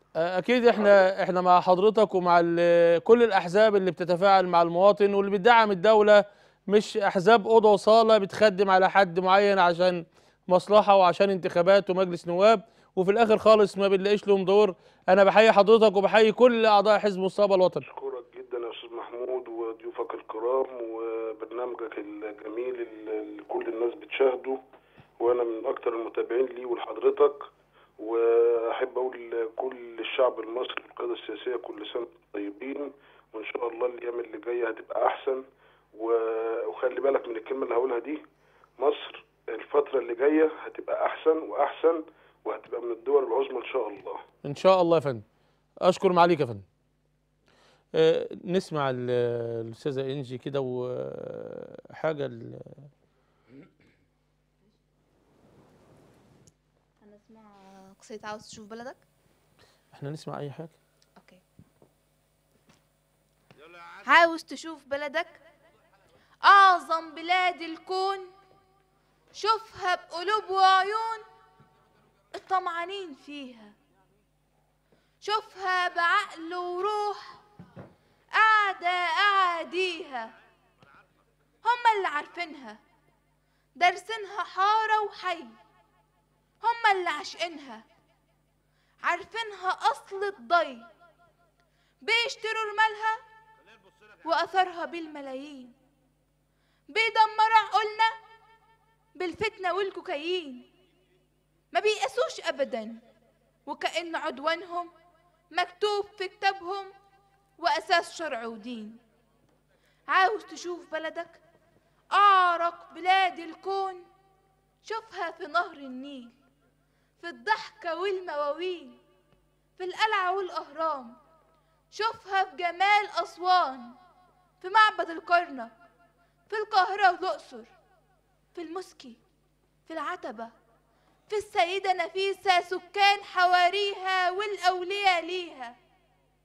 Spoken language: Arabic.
أكيد إحنا إحنا مع حضرتك ومع كل الأحزاب اللي بتتفاعل مع المواطن واللي بتدعم الدولة. مش أحزاب أوضة وصالة بتخدم على حد معين عشان مصلحة وعشان انتخابات ومجلس نواب وفي الآخر خالص ما بنلاقيش لهم دور. أنا بحيي حضرتك وبحيي كل أعضاء حزب مستقبل الوطن أشكرك جدا يا أستاذ محمود وضيوفك الكرام وبرنامجك الجميل اللي كل الناس بتشاهده وأنا من أكتر المتابعين ليه ولحضرتك وأحب أقول لكل الشعب المصري والقيادة السياسية كل وأنتم طيبين وإن شاء الله الأيام اللي جاية هتبقى أحسن. و- وخلي بالك من الكلمة اللي هقولها دي مصر الفترة اللي جاية هتبقى أحسن وأحسن وهتبقى من الدول العظمى إن شاء الله. إن شاء الله يا فندم. أشكر معاليك يا فندم. آه، نسمع ال- الأستاذة إنجي كده وحاجة ال- هنسمع قصيدة عاوز تشوف بلدك؟ إحنا نسمع أي حاجة؟ أوكي. عاوز تشوف بلدك؟ أعظم بلاد الكون. شوفها بقلوب وعيون الطمعانين فيها. شوفها بعقل وروح قاعدة أعاديها هما اللي عارفينها دارسينها حارة وحي. هما اللي عاشقينها عارفينها أصل الضي. بيشتروا رمالها وأثرها بالملايين. بيدمروا عقولنا بالفتنة والكوكايين. ما بيقاسوش أبدا. وكأن عدوانهم مكتوب في كتابهم وأساس شرع ودين. عاوز تشوف بلدك؟ أعرق بلاد الكون. شوفها في نهر النيل في الضحكة والمواويل في القلعة والأهرام. شوفها في جمال أسوان في معبد الكرنك في القاهرة والأقصر. في المسكي في العتبة في السيدة نفيسة سكان حواريها والأولياء ليها.